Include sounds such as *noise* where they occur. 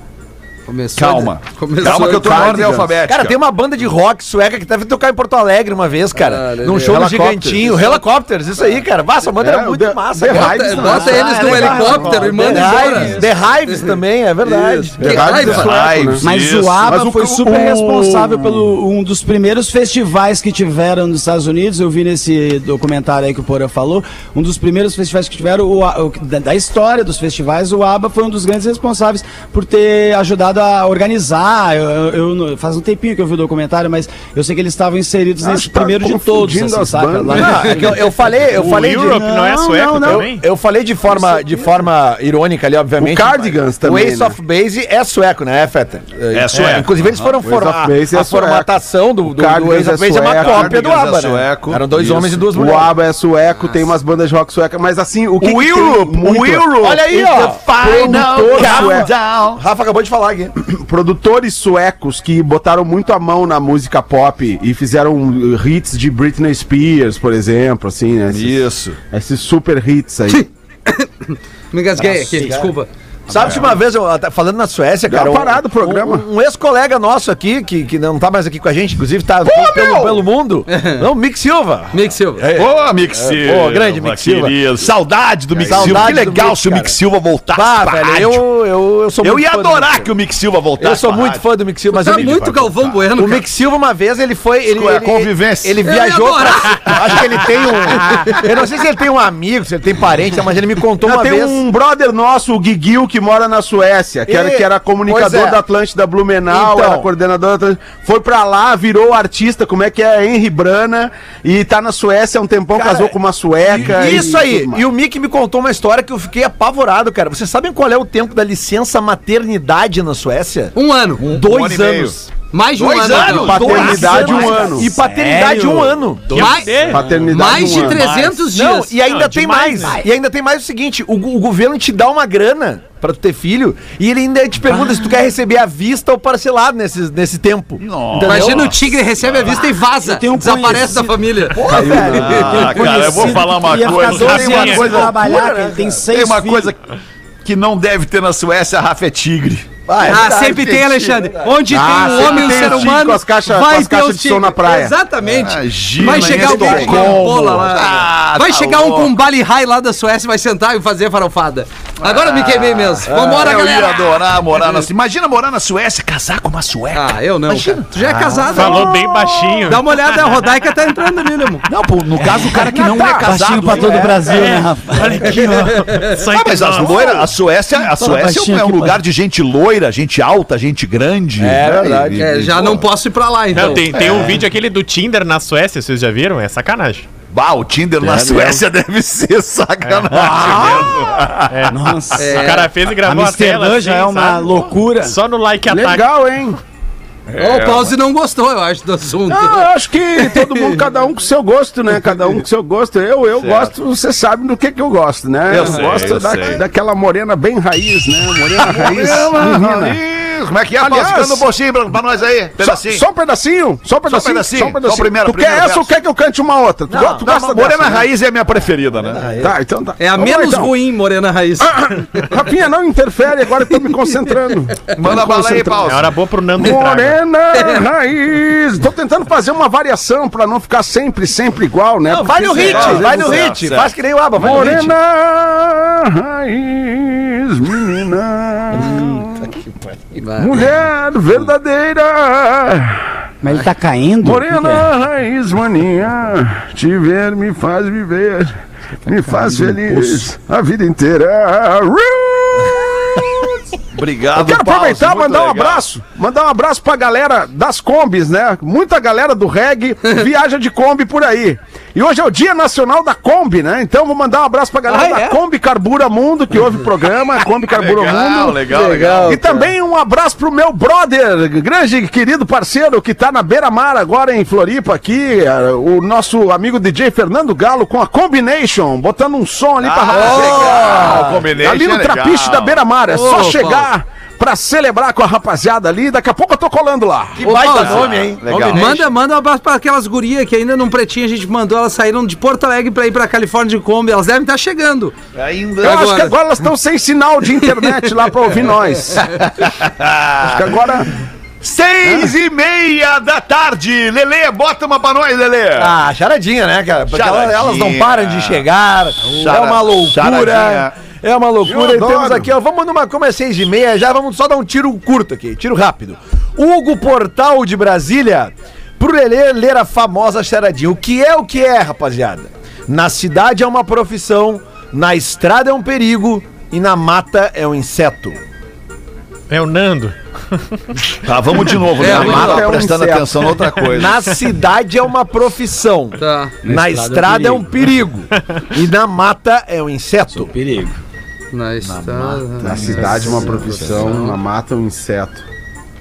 Começou Calma. Começou Calma que eu tô na ordem alfabética. Cara, tem uma banda de rock sueca que deve tocar em Porto Alegre uma vez, cara. Caralho, num show. Gigantinho. Helicopters, isso aí, cara. Nossa, a banda É, era muito The- massa, The cara. Hives Bota, eles Ah, no é legal, helicóptero e manda The embora. Hives, The Hives *laughs* também, é verdade. Que The Hives é né? Mas Isso. o ABBA Mas o- foi super o- responsável pelo um dos primeiros festivais que tiveram nos Estados Unidos. Eu vi nesse documentário aí que o Porã falou. Um dos primeiros festivais que tiveram o, A- o- da, da história dos festivais, o ABBA foi um dos grandes responsáveis por ter ajudado a organizar. Eu, eu- eu- faz um tempinho que eu vi o documentário, mas eu sei que eles estavam inseridos Acho nesse tá primeiro de todos, assim, as saca? Lá- Ah, é que eu, eu falei, eu O falei de- Europe não, é sueco não, não. também? Eu falei de forma, de forma irônica ali, obviamente. O Cardigans também, O Ace né? of Base é sueco, né, Fetter? É sueco. Inclusive, eles foram O Ace formar. é a formatação do, do, do Cardigans Ace of é Base é uma cópia do é ABBA, né? Eram dois Isso. homens e duas O mulheres. ABBA é sueco, tem umas bandas de rock sueca, mas assim, o que O Europe, o Europe. Olha aí, ó. the final countdown. Rafa acabou de falar aqui. *coughs* produtores suecos que botaram muito a mão na música pop e fizeram uh, hits de Britney Spears, por exemplo, assim, né? Esses, Isso. esses super hits aí. *coughs* Me engasguei aqui, desculpa. Sabe que uma vez, eu, falando na Suécia, Deu cara. uma parada o programa. Um, um ex-colega nosso aqui, que, que não tá mais aqui com a gente, inclusive tá pelo, pelo mundo. *laughs* Não, Mick Silva. Mick Silva. Ô, Mick Silva. Pô, grande Mick Silva. querido. Saudade do Mick Saudade Silva. Que legal Mick, se o Mick. Silva voltasse Bah, pra velho, rádio. eu, eu, eu sou Eu ia adorar que o Mick Silva voltasse Eu sou muito fã do Mick Silva, mas Tá Mick, muito Galvão Bueno, o. Mick Silva uma vez ele foi, ele, é a ele- convivência? Ele Eu viajou ia pra, *laughs* acho que ele tem um, eu não sei se ele tem um amigo, se ele tem parente, mas ele me contou uma tem vez. um brother nosso, o Guiguil, que mora na Suécia, que, era, E- que era comunicador é. da Atlântida Blumenau, Então. era coordenador da Atlântida. Foi pra lá, virou artista, como é que é? Henry Brana, e tá na Suécia há um tempão, Cara, casou com uma sueca. e Isso aí. E o Mick me contou uma história que eu fiquei apavorado, cara. Vocês sabem qual é o tempo da licença maternidade na Suécia? Um ano. Dois ano e meio. anos. Mais de um Dois ano. anos? Paternidade, Dois um ano. E paternidade Sério? um ano. Mais, Paternidade, mais um de ano. 300 Não, dias. e ainda Não, tem demais, mais. né? E ainda tem mais o seguinte: o, o governo te dá uma grana pra tu ter filho e ele ainda te pergunta se tu quer receber à vista ou parcelado nesse, nesse tempo. Nossa. Imagina o tigre recebe a vista e vaza. um Desaparece da família. Porra, velho. Ah, cara, eu vou falar uma coisa. dois Tem uma anos coisa, sem trabalhar, tem seis tem uma filhos. coisa que não deve ter na Suécia, a Rafa é tigre. Ah, é Ah, sempre tem. Alexandre. Onde Ah, tem um homem e um tem ser humano, com as caixas- vai com as ter caixas de som na praia. Exatamente. Imagina vai chegar alguém com bola lá. Ah, vai tá chegar um louco. com um bali high lá da Suécia, vai sentar e fazer farofada. Agora eu me queimei mesmo. Vambora, eu ia galera. adorar morar na Imagina morar na Suécia, casar com uma sueca. Ah, eu não, cara. Tu já é casado. Falou né? bem baixinho. Dá uma olhada, a Rodaica tá entrando ali, né, amor? Não, pô, no caso, o cara que não é casado. Baixinho pra todo o Brasil, né, Rafa? Olha aqui, ó. Ah, mas as loiras, a Suécia, a Suécia é um aqui, lugar de gente loira, gente alta, gente grande. É né? verdade. E- É, já pô, não posso ir pra lá, então. Não, tem, tem um vídeo aquele do Tinder na Suécia, vocês já viram? É sacanagem. Bah, o Tinder na Suécia *laughs* deve ser sacanagem mesmo. Nossa. O cara fez e A gravou a, tela. Amsterdã já assim, é uma sabe? loucura. Só no like ataque. Legal, hein? Ó, o Pause não gostou, eu acho, do assunto. Não, eu acho que todo mundo, *laughs* cada um com seu gosto, né? Cada um com seu gosto. Eu, eu gosto, você sabe do que que eu gosto, né? Eu, sei, gosto eu da- daquela morena bem raiz, né? Morena raiz, menina. Como é que é? Aliás- Aliás, Canta um pouquinho pra, pra nós aí. Só, Pedacinho. só um pedacinho? Só um pedacinho? pedacinho. Só um pedacinho. Só o primeiro- tu quer essa ou quer que eu cante uma outra? Tu, go- tu Não, gosta Morena dessa, né? Raiz é a minha preferida, né? Tá, então tá. É a Vamos lá, menos então. ruim, Morena Raiz. Rafinha, não interfere, agora eu tô me concentrando. *laughs* Manda bala aí, É Paulo. hora boa pro Nando entrar. né? Morena raiz. Tô tentando fazer uma variação pra não ficar sempre, sempre igual, né? Não, vai no hit, vai no hit. Faz que nem o Aba, vai no hit. Morena raiz, menina. *laughs* Mulher verdadeira. Mas ele tá caindo? Que é? Morena raiz, maninha. Te ver me faz viver. Me faz feliz a vida inteira. Obrigado, Eu quero aproveitar e mandar um legal. abraço. Mandar um abraço pra galera das combis, né? Muita galera do reggae *laughs* viaja de Kombi por aí. E hoje é o Dia Nacional da Kombi, né? Então vou mandar um abraço pra galera Ah, da é? Kombi Carbura Mundo, que ouve o programa, *laughs* Kombi Carbura Legal, Mundo. legal, legal. E também um abraço pro meu brother, grande e querido parceiro, que tá na Beira Mar agora em Floripa aqui, eh, o nosso amigo DJ Fernando Galo com a Combination, botando um som ali pra Ah, legal. Combination Ali no é legal. Trapiche da Beira Mar, é só Ô, chegar pra celebrar com a rapaziada ali, daqui a pouco eu tô colando lá. Que baita Paulo, nome, hein? Legal. Manda, manda um abraço pra aquelas gurias que ainda num pretinho a gente mandou, elas saíram de Porto Alegre pra ir pra Califórnia de Kombi, elas devem estar chegando. Ainda. Eu acho Agora. que agora elas estão sem sinal de internet lá pra ouvir nós. *laughs* Acho que agora... Seis e meia da tarde. Lelê, bota uma pra nós, Lelê. Ah, charadinha, né, cara? Porque Charadinha. elas, elas não param de chegar. é uma loucura. charadinha. É uma loucura. E temos aqui, ó. Vamos numa. Como é seis e meia, já vamos só dar um tiro curto aqui, tiro rápido. Hugo Portal de Brasília. Pro Lelê ler a famosa charadinha. O que é o que é, rapaziada? Na cidade é uma profissão, na estrada é um perigo e na mata é um inseto. É o Nando. *laughs* Tá, vamos de novo, né? É, A vamos Mata prestando É um atenção em outra coisa. Na *laughs* cidade é uma profissão. Tá. Na, estrada, é um perigo. *laughs* e na mata é um inseto. Perigo. Na estrada. Na cidade uma profissão, na mata um inseto.